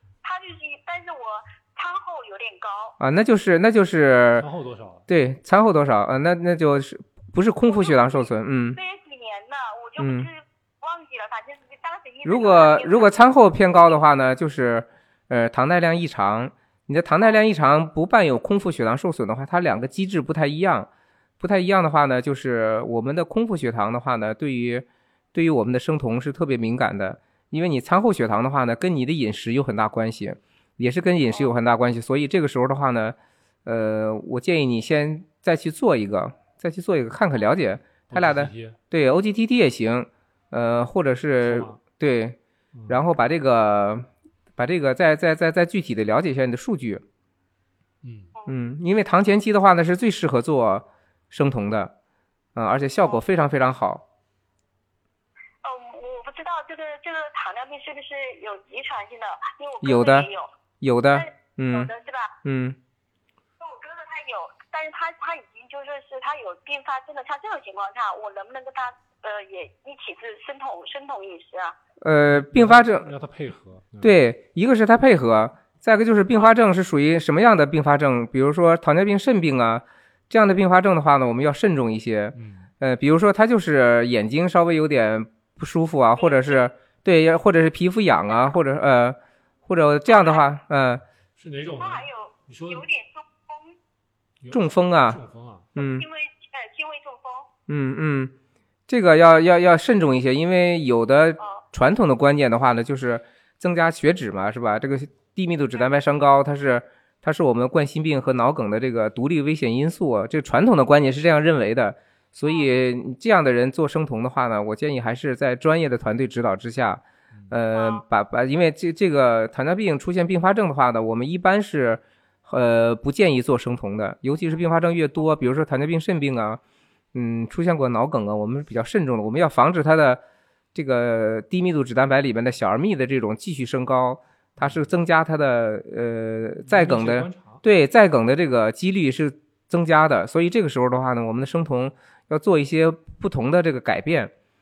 它就是，但是我餐后有点高。啊，那就是那就是餐后多少啊？对餐后多少啊？那那就是不是空腹血糖受损，嗯。这几年了，我就是忘记了，反正是当时一如果如果餐后偏高的话呢，就是呃糖耐量异常。你的糖耐量异常不伴有空腹血糖受损的话，它两个机制不太一样。不太一样的话呢，就是我们的空腹血糖的话呢，对于对于我们的生酮是特别敏感的，因为你餐后血糖的话呢，跟你的饮食有很大关系，也是跟饮食有很大关系。所以这个时候的话呢，呃，我建议你先再去做一个，再去做一个，看看了解他俩的对 OGTT 也行，呃，或者是对，嗯。然后把这个把这个再再再再具体的了解一下你的数据，嗯。嗯，因为糖前期的话呢是最适合做生酮的，啊、而且效果非常非常好。嗯，我不知道这个这个糖尿病是不是有遗传性的，因为我哥有的有的，嗯有嗯的是吧？嗯那我哥哥他有，但是他他已经就是是他有并发症的，像这种情况下，我能不能跟他呃也一起是生酮生酮饮食啊？呃，并发症让他配合，嗯，对，一个是他配合，再一个就是并发症是属于什么样的并发症？比如说糖尿病肾病啊，这样的并发症的话呢，我们要慎重一些。嗯呃，比如说他就是眼睛稍微有点不舒服啊，或者是对，或者是皮肤痒啊，或者呃，或者这样的话，嗯，是哪种呢他？还有你说有点中风，中风啊，中风啊，嗯轻微呃轻微中风，嗯嗯，这个要要要慎重一些，因为有的哦传统的观念的话呢，就是增加血脂嘛，是吧？这个低密度脂蛋白升高，它是它是我们冠心病和脑梗的这个独立危险因素啊，这传统的观念是这样认为的。所以这样的人做生酮的话呢，我建议还是在专业的团队指导之下，呃，把把，因为这这个糖尿病出现并发症的话呢，我们一般是呃不建议做生酮的，尤其是并发症越多，比如说糖尿病、肾病啊，嗯，出现过脑梗啊，我们是比较慎重的，我们要防止它的这个低密度脂蛋白里面的小而密的这种继续升高，它是增加它的呃再梗的对再梗的这个几率是增加的，所以这个时候的话呢，我们的生酮要做一些不同的这个改变。